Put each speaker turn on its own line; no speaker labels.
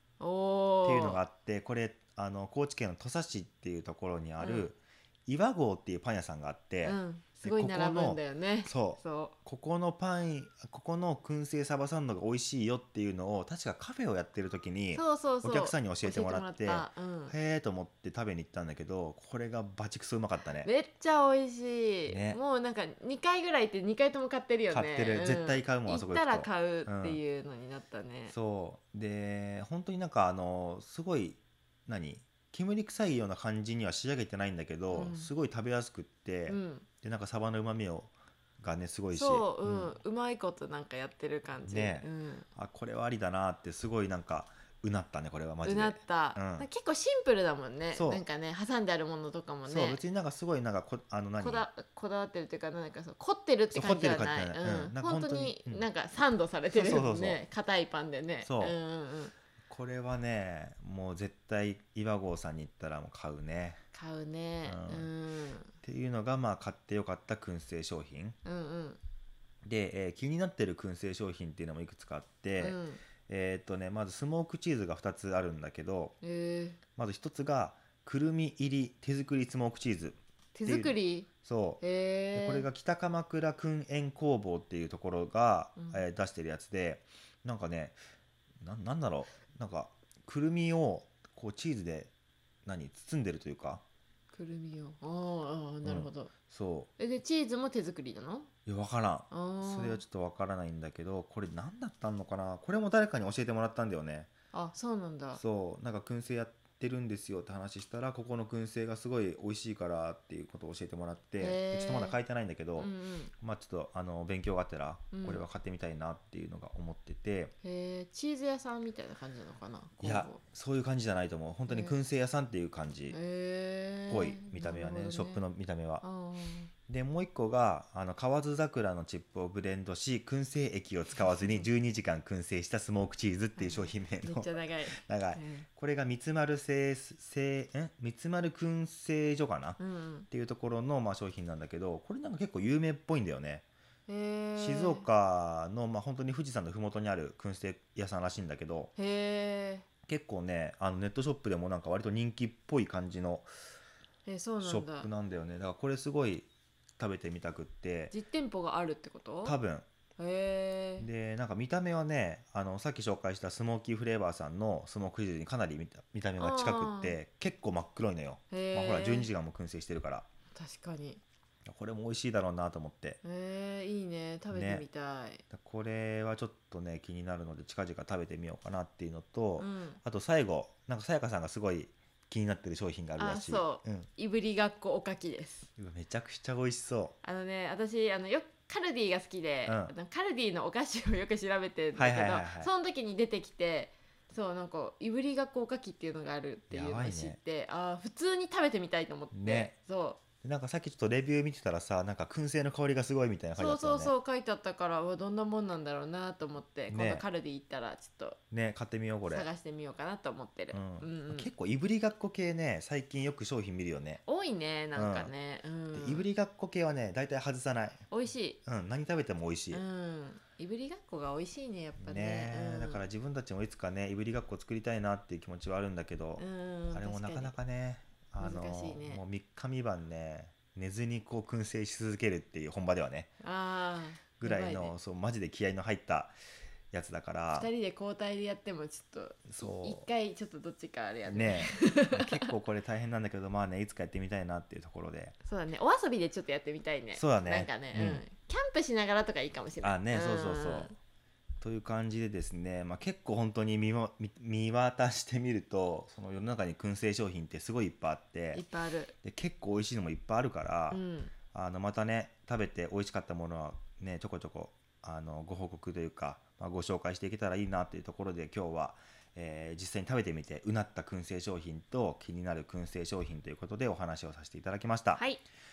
おお
っていうのがあってこれあの高知県の土佐市っていうところにあ
う
る岩合っていうパン屋さんがあって、
うん、すごい並ぶんだよね
そう
そ
ここのパンここの燻製サバサンドが美味しいよっていうのを確かカフェをやってる時
う
に
そうそうそう
お客さんに教えてもらっ
教えて
て
もらったうん
へえと思って食べに行ったんだけどこれがバチクソうまかったね
めっちゃ美味しい、
ね
もうなんか2回ぐらいって2回とも買ってるよね
買ってる
うん
絶対買うもんあそこ行くと
行ったら買うっていうのになったね、
そうで本当になんかあのすごい何煙臭いような感じには仕上げてないんだけど、
うん
すごい食べやすくって、
うん
でなんかサバのうまみをがねすごいし
そう、うん
う
うんまいことなんかやってる感じ、
ね
うん、
あこれはありだなってすごいなんかうなったねこれはマジ
う
で
なった、
うん
なんか結構シンプルだもんね
そう
なんかね挟んであるものとかも
そう
ね
別になんかすごいなんかこあの何
こだこだわってるっていうかなんかそう凝ってるって感じじゃない
そう凝ってる感じじゃないう
う
んなんんか
本
本
当
当に
に
うん
なんかサンドされてるよね
そうそうそうそう
硬いパンでね
そうん
んうん、
これはねもう絶対岩合さんに行ったらもう買うね
買うね、う
うん
ん、
っていうのがまあ買ってよかった燻製商品
うんうん
で、えー気になってる燻製商品っていうのもいくつかあって、
うん
えーっとねまずスモークチーズが2つあるんだけど
え
まず1つがくるみ入り手作りスモークチーズ
ー、手作り
そう、
え
で
ー、
これが北鎌倉燻煙工房っていうところが、
うん
えー出してるやつでなんかねななんだろうなんかくるみをこうチーズで何包んでるというか
くるみをあーあーなるほど、
そ
えでチーズも手作りなの
ういや分からん
あー
それはちょっとわからないんだけどこれ何だったのかなこれも誰かに教えてもらったんだよね
あそうなんだ
そうなんか燻製やってるんですよって話したらここの燻製がすごい美味しいからっていうことを教えてもらって
へー
ちょっとまだ書いてないんだけど、
うんうん、
まあちょっとあの勉強があったら
うん
これは買ってみたいなっていうのが思ってて、
えー、チーズ屋さんみたいな感じなのかない
やそういう感じじゃないと思う本当に
へー
燻製屋さんっていう感じ
えー、
っぽい見た目はね,、
なるほど
ショップの見た目は。
あ
でもう一個があの河津桜のチップをブレンドし燻製液を使わずに12時間燻製したスモークチーズっていう商品名
ーめっ
の
ちゃ長い、
長いこれが三つ丸製製ん三つ丸燻製所かな、
う
っ
んうん
ていうところの、まあ、商品なんだけどこれなんか結構有名っぽいんだよね、
えー、
静岡の、まあ、本当に富士山の麓にある燻製屋さんらしいんだけど
へ
結構ねあのネットショップでもなんか割と人気っぽい感じの
ーえそう
シ
な
ョ
んだ
ップなんだよねだからこれすごい食べてみたくって
実店舗があるってこと
多分
へえ
でなんか見た目はねあのさっき紹介したスモーキーフレーバーさんのスモークチーズにかなり見た見た目が近くって結構真っ黒いのよ、
へー
まあ、ほら12時間も燻製してるから
確かに
これも美味しいだろうなと思って
えー、いいね食べてみたい、
これはちょっとね気になるので近々食べてみようかなっていうのと、
うん
あと最後なんかさやかさんがすごい気になってる商品があるらしい、
あそう
ん、
いぶりがっこおかきです
うわめちゃくちゃ美味しそ
あのね私あのよくカルディが好きで、
うん
あのカルディのお菓子をよく調べてるんだけど、
はいはいはいはい
その時に出てきてそうなんかいぶりがっこおかきっていうのがあるっていうの
や
を
ばいね
知って、あー普通に食べてみたいと思って、
ね
そう
うなんかさっきちょっとレビュー見てたらさなんか燻製の香りがすごいみたいな感じ
そ
だ
う
った
そ
よ
うそう
ね
書いてあったからうわどんなもんなんだろうなと思って、今度カルディ行ったらちょっと
ね買ってみようこれ
探してみようかなと思ってる、
う
うん
ん
うん
結構いぶりがっこ系ね最近よく商品見るよね、
多いねなんかね、うん
でいぶりがっこ系はね大体外さない、
美味しい、
うん、何食べても美味しい、
うん、いぶりがっこが美味しいねやっぱね
ねえ
うん
だから自分たちもいつかねいぶりがっこ作りたいなっていう気持ちはあるんだけど、
うん
あれもなかなかねあの
難しいね
もう3日3晩ね寝ずにこう燻製し続けるっていう本場ではね
確かにあー
ぐらい
や
の
ばね
そうマジで気合の入ったやつだから
二人で交代でやってもちょっと
そう
一回ちょっとどっちかあれやね
ねえ結構これ大変なんだけどまあねいつかやってみたいなっていうところで
そうだねお遊びでちょっとやってみたいね
そうだね
なんかね、うん
うん
キャンプしながらとかいいかもしれない
あねそうそうそ
ん
うという感じでですね、まあ、結構本当に見も見見渡してみるとその世の中に燻製商品ってすごいいっぱいあっ
いってぱいある
で結構美味しいのもいっぱいあるから、
うん
あのまたね食べて美味しかったものはねちょこちょこあのご報告というか、まあ、ご紹介していけたらいいなというところで今日は、えー実際に食べてみてうなった燻製商品と気になる燻製商品ということでお話をさせていただきました、
はい